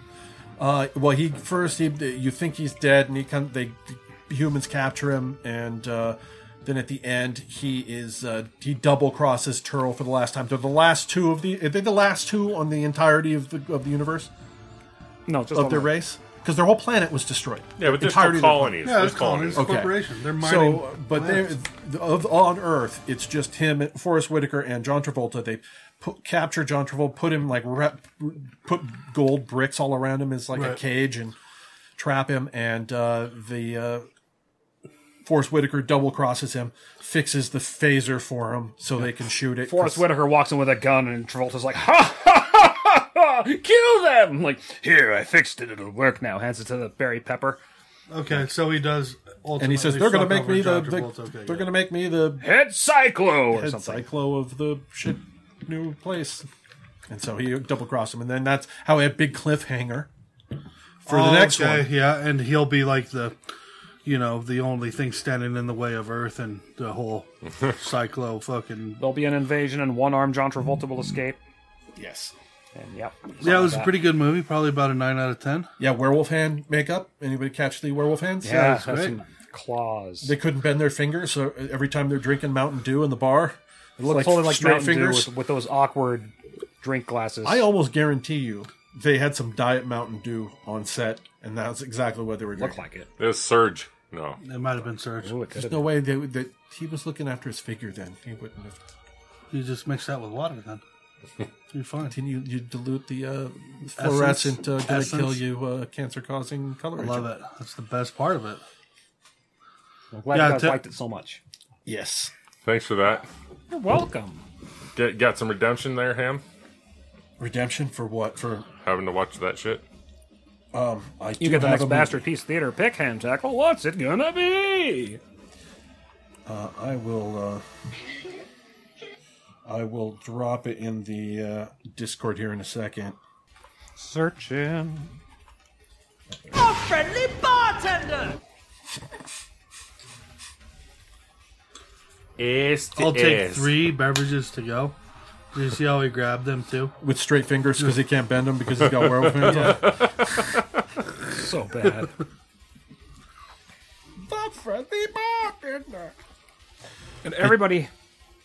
Uh, well, he first he you think he's dead, and he kind they humans capture him, and uh, then at the end he is uh, he double crosses Turl for the last time. They're the last two of the are they the last two on the entirety of the of the universe no, just of their the race because their whole planet was destroyed. Yeah, but there's Entirety no of their- colonies. Yeah, there's it's colonies. colonies. It's a corporation. They're mining. So, but they of on Earth, it's just him, Forrest Whitaker, and John Travolta. They put, capture John Travolta, put him like wrap, put gold bricks all around him as like a Right. cage and trap him. And uh, the uh, Forrest Whitaker double crosses him, fixes the phaser for him so they can shoot it. Forrest Whitaker walks in with a gun, and Travolta's like, ha ha ha ha, ha, kill them! Like here, I fixed it. It'll work now. Hands it to the Barry Pepper. okay, so he does. Ultimately and he says they're going to make fuck over me the, John the Travolta." Okay, they're yeah. going to make me the Head Cyclo or head something. cyclo of the shit new place. And so he double crossed him, and then that's how a big cliffhanger for Oh, the next okay, one. Yeah, and he'll be like the, you know, the only thing standing in the way of Earth and the whole cyclo fucking. There'll be an invasion, and one armed John Travolta will escape. Yes. And yep. Yeah, it was a pretty good movie. Probably about a nine out of ten. Yeah, werewolf hand makeup. Anybody catch the werewolf hands? Yeah, Sounds has great. some claws. They couldn't bend their fingers, so every time they're drinking Mountain Dew in the bar, it Well, looked it's only like, straight Mountain Dew fingers. with, with those awkward drink glasses. I almost guarantee you they had some diet Mountain Dew on set, and that's exactly what they were look drinking. like it. There's Surge. No. It might have been Surge. Ooh, it could There's have no way they, would- that he was looking after his figure then. He wouldn't have. You just mix that with water, then you're fine. Can you, you dilute the uh, fluorescent, uh, gonna Essence? kill you, uh, cancer causing color? I agent? love it. That's the best part of it. I'm glad Yeah, you guys te- liked it so much. Yes. Thanks for that. You're welcome. Get, got some redemption there, Ham. Redemption for what? For um, Having to watch that shit. I You do get the have next a movie. masterpiece theater pick hand tackle. What's it gonna be? I will. Uh, I will drop it in the uh, Discord here in a second. Searching. A friendly bartender! Yes, I'll take three beverages to go Do you see how he grabbed them too? with straight fingers because he can't bend them because he's got werewolf hands. on. So bad. and everybody